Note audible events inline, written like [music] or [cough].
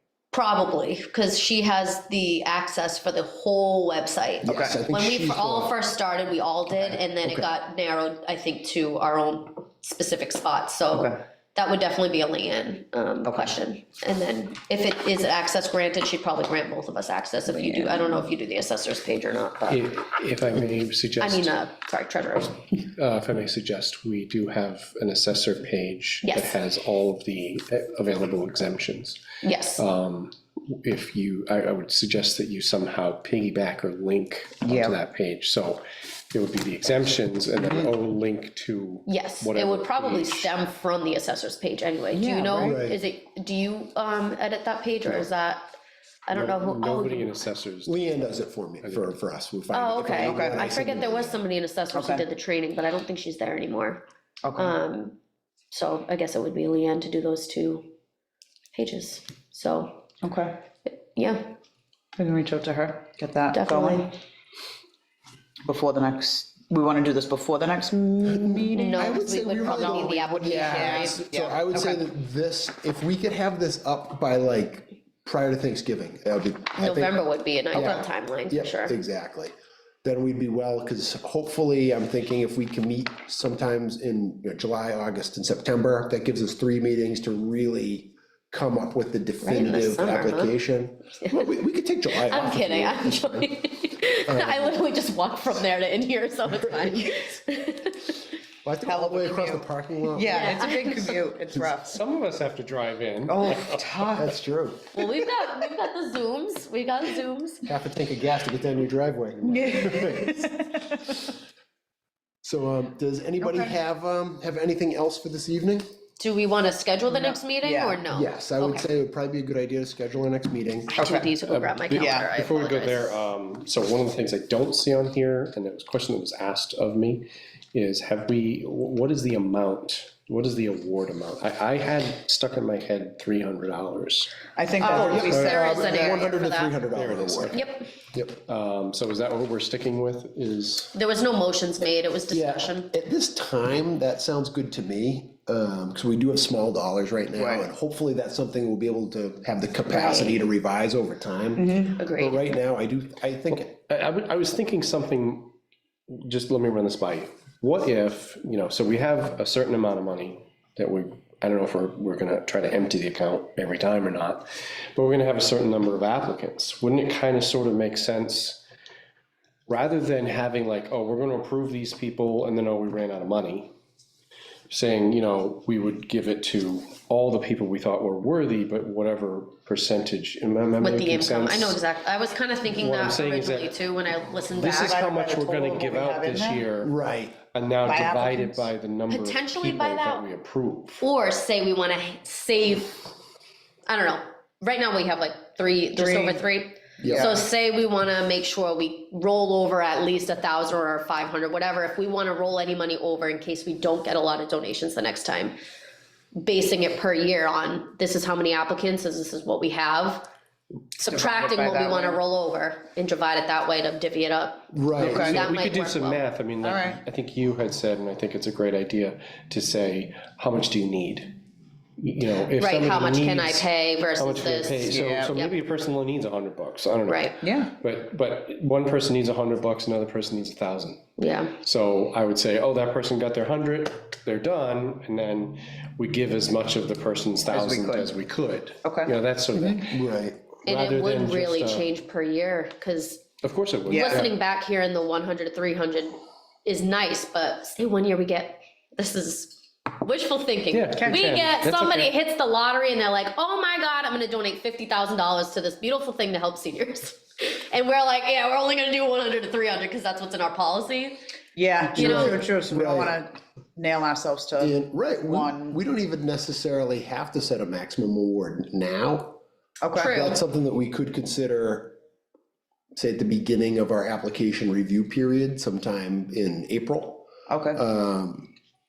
Probably, because she has the access for the whole website. Yes, I think When we she's fir- all the- first started, we all did, and then it Okay. got narrowed, I think, to our own specific spots, so that would definitely be a Leanne um, question. And then if it is access granted, she'd probably grant both of us access if you do, I don't know if you do the assessor's page or not, but, If if I may I mean, suggest, uh, uh, sorry, treasurer's. if I may suggest, we do have an assessor page that Yes. has all of the uh, available exemptions. Yes, Um, If you, I, I would suggest that you somehow piggyback or link Yeah. onto that page. So it would be the exemptions and then a link to, Mm-hmm. yes, it whatever would probably page. stem from the assessor's page anyway. Do Yeah, you know, right. is it, do you um, edit that page, or is that, I don't know who. oh, nobody you- in assessors. Leanne does it for me, for, for us. We find Oh, it- if I okay. need to I add forget something- there was somebody in assessment who Okay. did the training, but I don't think she's there anymore. Okay, Um, so I guess it would be Leanne to do those two pages. So, okay. yeah, We can reach out to her, get that definitely. going before the next, we want to do this before the next meeting? No, I would we say we would really probably need the application. So I would say that this, if we could have this up by like, prior to Thanksgiving, that would be. I think- November would be an ideal Yeah. timeline Yep, for sure. Exactly. Then we'd be well, because hopefully, I'm thinking if we can meet sometimes in you know, July, August, and September, that gives us three meetings to really come up with the definitive summer, huh? [laughs] application. Well, We, we could take July I'm off if kidding, we- I'm joking. [laughs] Oh. I literally just walked from there to in here, so it's fine. [laughs] Well, I think all the way across the parking lot. Yeah, it's a big commute, [laughs] it's rough. Some of us have to drive in. Oh, tough. [laughs] That's true. Well, we've got, we've got the Zooms, we got Zooms. Half a tank of gas to get down your driveway. So, um, does anybody Okay. have, um, have anything else for this evening? Do we want to schedule the next meeting Yeah. or no? Yes, I would Okay. say it would probably be a good idea to schedule our next meeting. I do need to go grab my calendar, yeah, I Before we go apologize. there, um, so one of the things I don't see on here, and it was a question that was asked of me, is have we, wh- what is the amount? What is the award amount? I, I had stuck in my head three hundred dollars. I think that would be yeah. fair. Oh, There is an area uh, One hundred for to that. three hundred dollar There it is. reward. Yep. Yep. Um, so is that what we're sticking with is, There was no motions made, it was Yeah, discussion. At this time, that sounds good to me, because we do have small dollars right now. Right. And hopefully that's something we'll be able to have the capacity to revise over Mm-hmm. time. But Agreed. right now, I do, I think, I, I would- I was thinking something, just let me run this by you. What if, you know, so we have a certain amount of money that we, I don't know if we're, we're gonna try to empty the account every time or not, but we're gonna have a certain number of applicants. Wouldn't it kind of sort of make sense? Rather than having like, oh, we're gonna approve these people and then, oh, we ran out of money. Saying, you know, we would give it to all the people we thought were worthy, but whatever percentage, am I am I With the making income, sense? I know exactly, I was kind of thinking What I'm that saying is originally that too, when I listened This is back. Divided how by much the we're gonna total give we have out in this there? year, right, and now By divided applicants. by the number of people Potentially by that that. we approve. Or say we want to save, I don't know, right now we have like three, just Three. over three. Yeah. So say we want to make sure we roll over at least a thousand or five hundred, whatever, if we want to roll any money over in case we don't get a lot of donations the next time. Basing it per year on, this is how many applicants, this is what we have. Subtracting by what we that want to way. roll over and divide it that way to divvy it up. right. Okay. So That We might could do work some well. math, I mean, like, Alright. I think you had said, and I think it's a great idea, to say, how much do you need? You know, if Right, how much somebody can I needs- pay How versus much can I pay? this, So, Yeah. so maybe a person only needs a hundred bucks, I don't know. right, Yeah, But, but one person needs a hundred bucks, another person needs a thousand. yeah, So I would say, oh, that person got their hundred, they're done, and then we give as much of the person's thousand could. as we could. Okay. You know, that sort of thing. Right. and Rather it than would just, really uh, change per year, cause Of course it would. Yeah. listening back here in the 100 to 300 is nice, but say one year we get, this is wishful thinking. Yeah, We okay. get, That's somebody okay. hits the lottery and they're like, oh my God, I'm gonna donate $50,000 to this beautiful thing to help seniors. [laughs] And we're like, yeah, we're only gonna do 100 to 300 because that's what's in our policy. yeah, You true, know- true, true, so we don't Right. want to nail ourselves to, And, right, we, One. we don't even necessarily have to set a maximum award now. okay, True. That's something that we could consider, say, at the beginning of our application review period sometime in April. okay, Um,